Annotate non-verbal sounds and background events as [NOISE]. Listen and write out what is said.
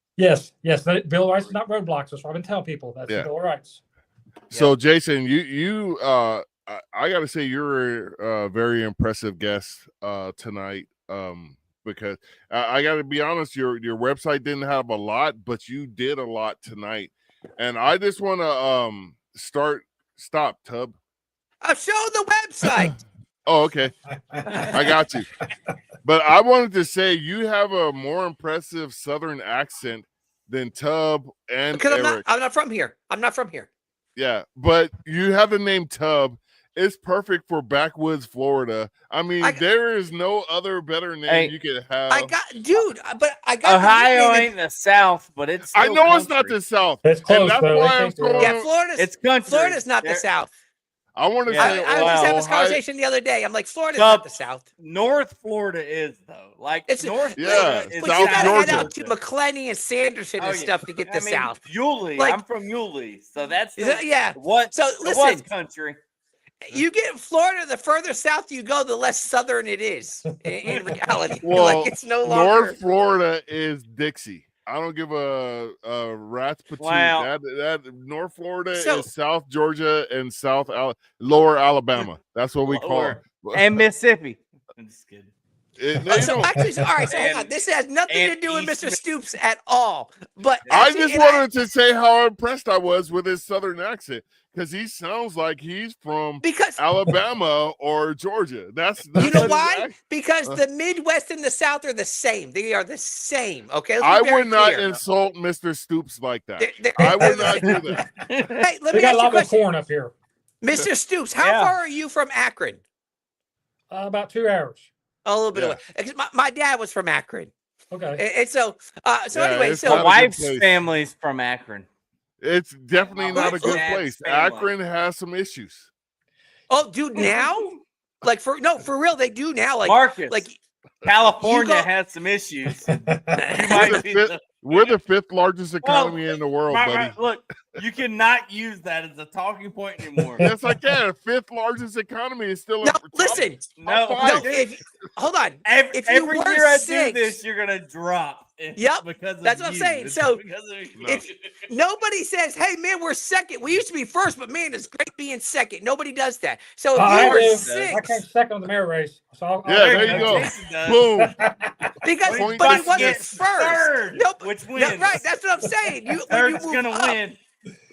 Yes, yes, the Bill of Rights is not roadblocks, that's what I've been telling people, that's the Yeah. Bill of [LAUGHS] Rights. so Jason, you you uh I, I gotta say you're a very impressive guest uh tonight. Um because I, I gotta be honest, your your website didn't have a lot, but you did a lot tonight. And I just wanna um start stop tub. Uh, show the [CLEARS THROAT] website. Oh, okay. I got you. But I wanted to say you have a more impressive Southern accent than Tub and because I'm Eric. not. I'm not from here. I'm not from here. yeah, but you have the name Tub. It's perfect for backwoods Florida. I mean, I- there is no other better name Hey, you could have. I got, dude. uh, But I got the Oh. Ohio nickname ain't the South, but it's. I still know it's not country. the South. It's close that's though. why They I'm think they're- in- throwing- Yeah, Florida's It's country. Florida's not the They're- South. I want to Yeah. I, I say was just having this Ohio- conversation the other day. I'm like, Florida's Sup? not the South. North Florida is though. Like It's North. Yeah, Florida it's is But South you gotta Georgia. head out to McClenny and Sanderson and Oh, yeah. stuff to get I the mean, South. Yulee. Like- I'm from Yulee, so that's Is the- that- yeah. what. So the listen, what country. you get Florida. The further south you go, the less southern it is. In, in reality, [LAUGHS] Well, like it's no longer. North Florida is Dixie. I don't give a, a rat's patoot. Wow. That, that North Florida So- is South Georgia and South Al- Lower Alabama. That's what we Lower. call it. and [LAUGHS] Mississippi. I'm just kidding. It- no, Oh, you so don't. actually, so, all right. So hang on. And- This has nothing to and do with East Mr. Mi- Stoops at all. But I actually- just and I- wanted to say how impressed I was with his Southern accent because he sounds like he's from because Alabama or Georgia. That's, that's You know his why? accent. Because Uh. the Midwest and the South are the same. They are the same. Okay. Let's be I very would not clear. insult Mr. Stoops like that. They're- they're- I would they're not the do that. [LAUGHS] same. [LAUGHS] Hey, let We me got a ask you a lot more question, corn up here, Mr. Stoops. How Yeah. far are you from Akron? Uh, about two hours. A little bit Yeah. away. 'Cause My, my dad was from Akron, Okay. and, and so uh, so Yeah, anyway, it's so not My a good wife's place. family's from Akron. It's definitely my not a wife's good dad's place. family. Akron has some issues. oh, dude, now like for no for real, they do now like [LAUGHS] Marcus, like California you go- has some [LAUGHS] issues. [LAUGHS] You yeah, might We're the be fifth the- We're the fifth largest economy in the world, Right, buddy. right, look, you cannot use that as a talking point [LAUGHS] anymore. Yes, I can. Fifth largest economy is still. a No, top- listen. no, Five. no. I didn't. If, hold on, Every, If you every were year I six- do this, you're gonna drop. [LAUGHS] It's Yep, because of that's what I'm you. saying. It's So, because of you. if- nobody says, "Hey man, we're second. We used to be first, but man, it's great being second. Nobody does that. So if I do. you were I came six second on the mayor race, so I'll. I'll- Yeah, there you go. Jason does. Boom. because Point but he back wasn't against first. Third, Nope. which No, wins. right, that's what I'm saying. You, when you Third's move gonna up, win.